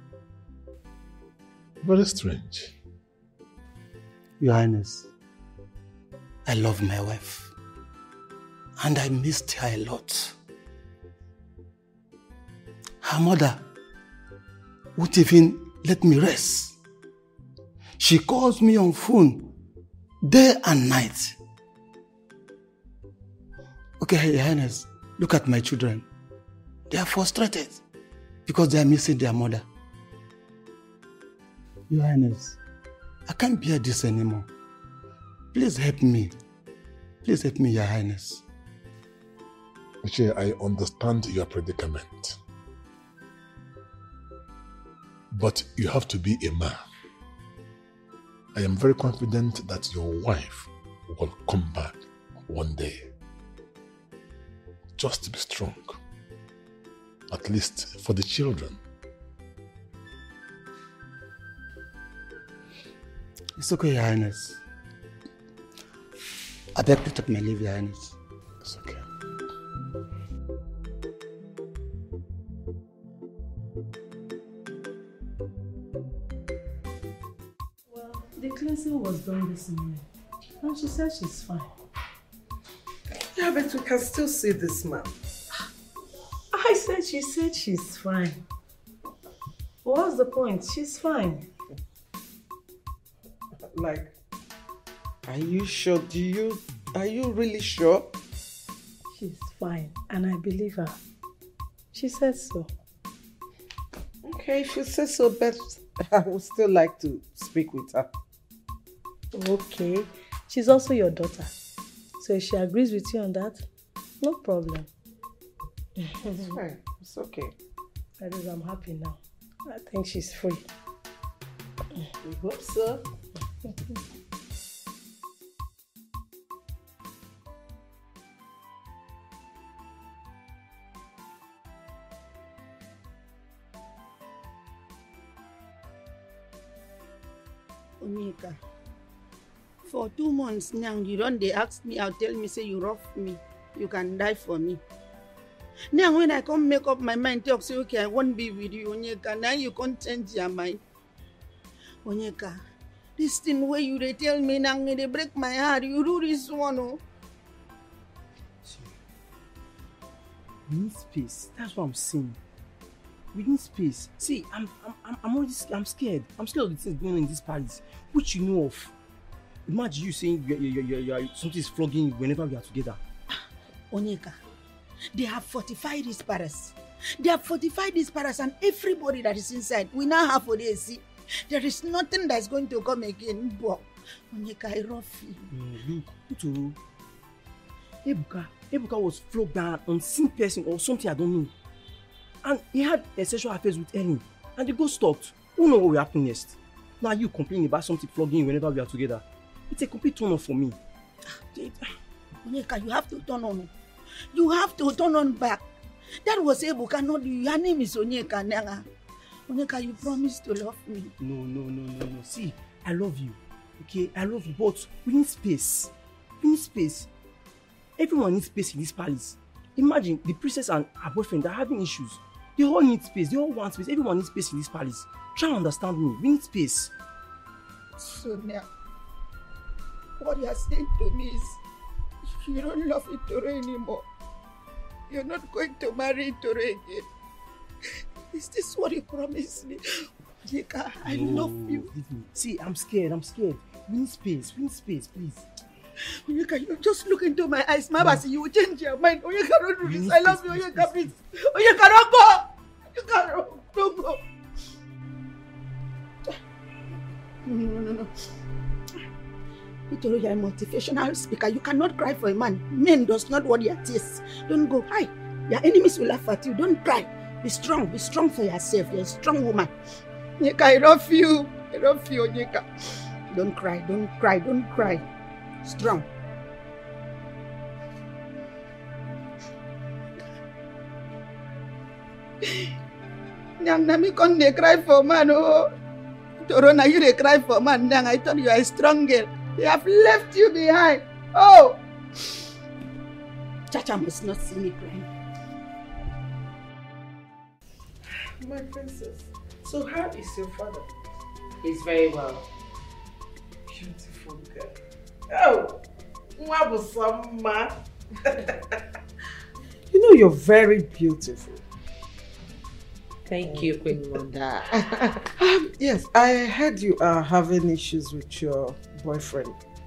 Very strange. Your Highness, I love my wife. And I missed her a lot. Her mother won't even let me rest. She calls me on phone day and night. Okay, Your Highness, look at my children. They are frustrated because they are missing their mother. Your Highness, I can't bear this anymore. Please help me. Please help me, Your Highness. Ichie, I understand your predicament. But you have to be a man. I am very confident that your wife will come back one day. Just to be strong. At least for the children. It's okay, Your Highness. I beg to take my leave, Your Highness. It's okay. Cleansing was done this morning. And she said she's fine. Yeah, but we can still see this man. I said she said she's fine. What's the point? She's fine. Like, are you sure? Do you, are you really sure? She's fine. And I believe her. She said so. Okay, if you say so, but I would still like to speak with her. Okay. She's also your daughter. So if she agrees with you on that, no problem. It's fine. It's okay. That is, I'm happy now. I think she's free. We hope so. Onyeka, for two months now, you don't they ask me, I'll tell me, say you rough me, you can die for me. Now when I come make up my mind, talk say, okay, I won't be with you, Onyeka. Now you can't change your mind. Onyeka, this thing where you they tell me now, they break my heart. You do this one, oh. We need space. That's what I'm saying. We need space. See, I'm I'm, I'm already I'm scared. I'm scared of the things going on in this palace, which you know of. Imagine you saying you you you you something is flogging you whenever we are together. Onyeka, they have fortified this palace. They have fortified this palace, and everybody that is inside, we now have AC. There is nothing that's going to come again. But Onyeka, I rough you. Mm, look, Uturu. Ebuka, Ebuka was flogged by an unseen person or something I don't know. And he had a sexual affairs with Ellen. And the ghost stopped. Who knows what will happen next? Now you complaining about something flogging you whenever we are together. It's a complete turn off for me. Onyeka, you have to turn on. You have to turn on back. That was Ebuka, not you. Your name is Onyeka Nanga. Onyeka, you promised to love me. No, no, no, no, no. See, I love you. Okay, I love you, but we need space. We need space. Everyone needs space in this palace. Imagine the princess and her boyfriend are having issues. They all need space. They all want space. Everyone needs space in this palace. Try and understand me. We need space. Sonia, what you are saying to me is you don't love Itoro anymore. You're not going to marry Itoro again. Is this what you promised me? Onyeka, I No, love you. See, I'm scared. I'm scared. We need space. We need space, please. Onyeka, you just look into my eyes. Mama, see you will change your mind. Onyeka, don't do this. I love you, Onyeka, please. Onyeka, don't go. Onyeka, don't- don't go. No, no, no, no. Itoro, you are a motivational speaker. You cannot cry for a man. Men does not want their tears. Don't go. Hi. Your enemies will laugh at you. Don't cry. Be strong. Be strong for yourself. You're a strong woman. Onyeka, I love you. I love you, Onyeka. Don't cry. Don't cry. Don't cry. Strong. Nyang, me come dey cry for man, oh. Toro, na you dey cry for man. Nyang, I thought you are a strong girl. They have left you behind. Oh! Chacha must not see me crying. My princess. So how is your father? He's very well. Beautiful girl. Oh, Mwabusama. you know you're very beautiful. Thank you, Queen Mother. Um, yes, I heard you are having issues with your boyfriend.